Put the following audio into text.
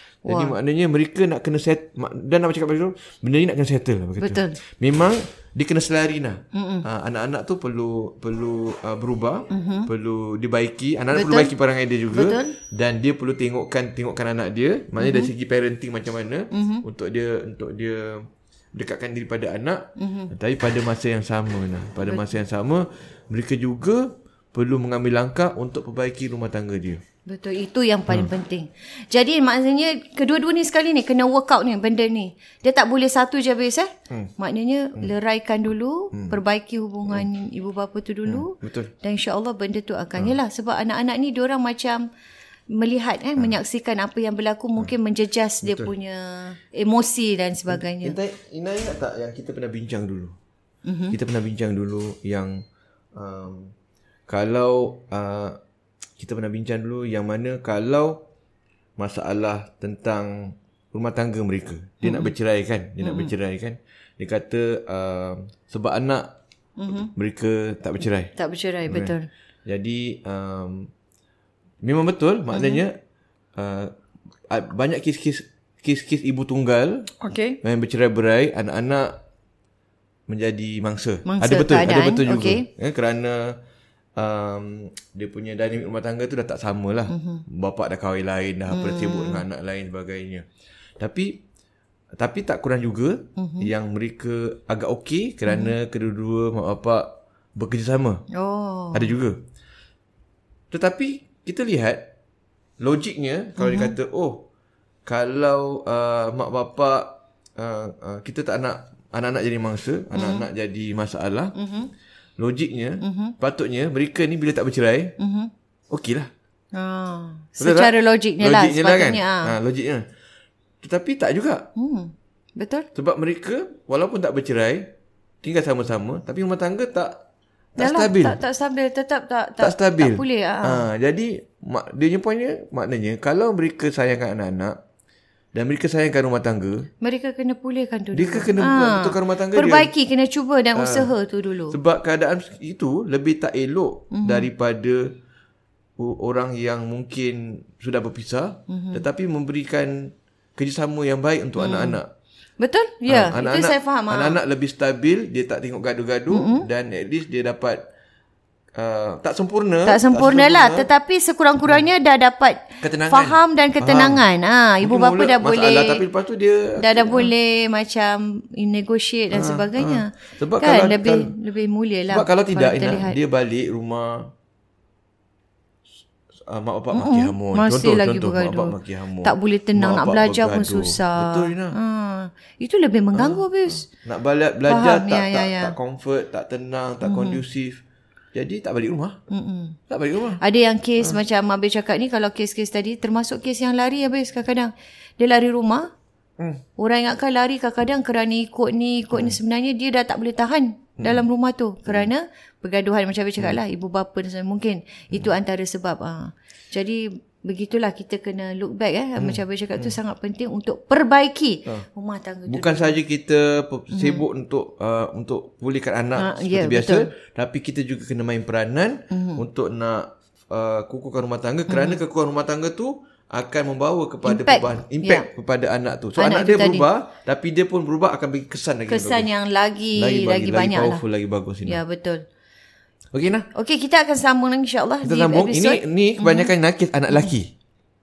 Jadi Wah. maknanya mereka nak kena set mak- dan nak cakap pada dia benda ni nak kena settle lah kata. Betul. Memang dia kena selari nah. Uh, anak-anak tu perlu perlu uh, berubah, mm-hmm. perlu dibaiki, anak-anak perlu baiki perangai dia juga Betul. dan dia perlu tengokkan tengokkan anak dia, maknanya mm-hmm. dari segi parenting macam mana mm-hmm. untuk dia untuk dia dekatkan diri pada anak mm-hmm. tapi pada masa yang sama nah. Pada masa yang sama mereka juga perlu mengambil langkah untuk perbaiki rumah tangga dia. Betul, itu yang paling hmm. penting. Jadi maknanya kedua-dua ni sekali ni kena work out ni benda ni. Dia tak boleh satu je habis eh. Hmm. Maknanya hmm. leraikan dulu, hmm. perbaiki hubungan hmm. ibu bapa tu dulu. Betul. Dan insya-Allah benda tu akan hmm. yalah sebab anak-anak ni diorang macam melihat eh menyaksikan apa yang berlaku mungkin menjejas dia punya emosi dan sebagainya. Intai, Ina ingat tak yang kita pernah bincang dulu? Mm-hmm. Kita pernah bincang dulu yang um, kalau uh, kita pernah bincang dulu yang mana kalau masalah tentang rumah tangga mereka. Dia mm-hmm. nak bercerai kan? Dia mm-hmm. nak bercerai kan? Dia kata um, sebab anak mm-hmm. mereka tak bercerai. Tak bercerai, betul. Jadi um, memang betul maknanya uh, ah, banyak kes-kes kes-kes ibu tunggal Okey. yang bercerai-berai anak-anak menjadi mangsa. Mangsa ada betul, ada keadaan, betul juga. okey. Eh, kerana um, dia punya dinamik rumah tangga tu dah tak sama lah. Mm-hmm. Mhm. Bapak dah kahwin lain, dah apa dah Hmm. sibuk dengan anak lain sebagainya. Tapi tapi tak kurang juga Mhm. mm-hmm. yang mereka agak okey kerana mm-hmm. kedua-dua mak bapak bekerjasama. Oh. Ada juga. Tetapi kita lihat logiknya kalau Mhm. mm-hmm. dia kata oh kalau uh, mak bapak uh, uh, kita tak nak anak-anak jadi mangsa, Mhm. mm-hmm. anak-anak jadi masalah. Mm-hmm. Logiknya mm-hmm. patutnya mereka ni bila tak bercerai, Mhm. okeylah. Ah. Betul Secara tak? logiknya, logiknya lah Logiknya lah kan. sepatutnya. Lah Ha, logiknya. Tetapi tak juga. Hmm. Betul? Sebab mereka walaupun tak bercerai, tinggal sama-sama tapi rumah tangga tak tak Yalah, stabil. Tak, tak stabil. Tetap tak tak, tak stabil. Tak boleh. Ha. Ha. jadi mak dia punya pointnya maknanya kalau mereka sayangkan anak-anak dan mereka sayangkan rumah tangga, Mereka kena pulihkan tu mereka kena Ah. betulkan rumah tangga dia. Perbaiki, kena cuba Ah. dan usaha tu dulu. Sebab keadaan itu lebih tak elok Mhm. mm-hmm. daripada o- orang yang mungkin sudah berpisah Mhm. mm-hmm. tetapi memberikan kerjasama yang baik untuk mm. anak-anak. Betul? Ya, Ah, Hmm. itu saya faham. ah. Mhm. Anak-anak lebih stabil, dia tak tengok gaduh-gaduh mm-hmm. dan at least dia dapat uh, tak sempurna. Tak sempurna lah tetapi sekurang-kurangnya dah dapat Ketenangan. faham dan ketenangan. Ah, ha, ibu Mungkin bapa mula dah masalah, boleh Tapi lepas tu dia dah dah boleh macam negotiate dan sebagainya. Ah, Sebab kan kalau- lebih kalau- lebih mulia lah. sebab kalau tidak kita Ina, lihat. dia balik rumah uh, mak bapak maki hamun. Masih contoh, lagi contoh, bergaduh. Mak bapak maki hamun. tak boleh tenang Mak nak bapak belajar pun bergaduh. susah. Betul Ina. Ha, itu lebih mengganggu Ah, bis. Nak balik belajar Faham, tak ya, ya, tak ya. tak comfort, tak tenang, tak kondusif. Jadi tak balik rumah. Mm-mm. Tak balik rumah. Ada yang kes macam Abis cakap ni kalau kes-kes tadi termasuk kes yang lari Abis kadang-kadang dia lari rumah. Hmm. Orang ingatkan lari kadang-kadang kerana ikut ni, ikut ni sebenarnya dia dah tak boleh tahan Hmm. dalam rumah tu kerana pergaduhan macam saya cakap lah ibu bapa dan sebagainya. mungkin Hmm. itu antara sebab ah. Jadi begitulah kita kena look back eh Hmm. macam saya cakap tu sangat penting untuk perbaiki rumah tangga tu. Bukan saja kita pe- sibuk untuk uh, untuk pulihkan anak Hmm. Ah, seperti ya, Hmm. biasa, tapi kita juga kena main peranan untuk nak uh, kukuhkan rumah tangga kerana kekuatan rumah tangga tu akan membawa Impact. kepada Ya. perubahan impact kepada anak tu. So Anak anak, tu dia tadi. berubah tapi dia pun berubah akan bagi kesan lagi Kesan yang lagi lagi, lagi banyak lah. powerful lagi bagus ini. Ya betul. Okey nah. Okey kita akan sambung lagi insya-Allah Kita di sambung ini episod Hmm. ni kebanyakan nakis anak lelaki.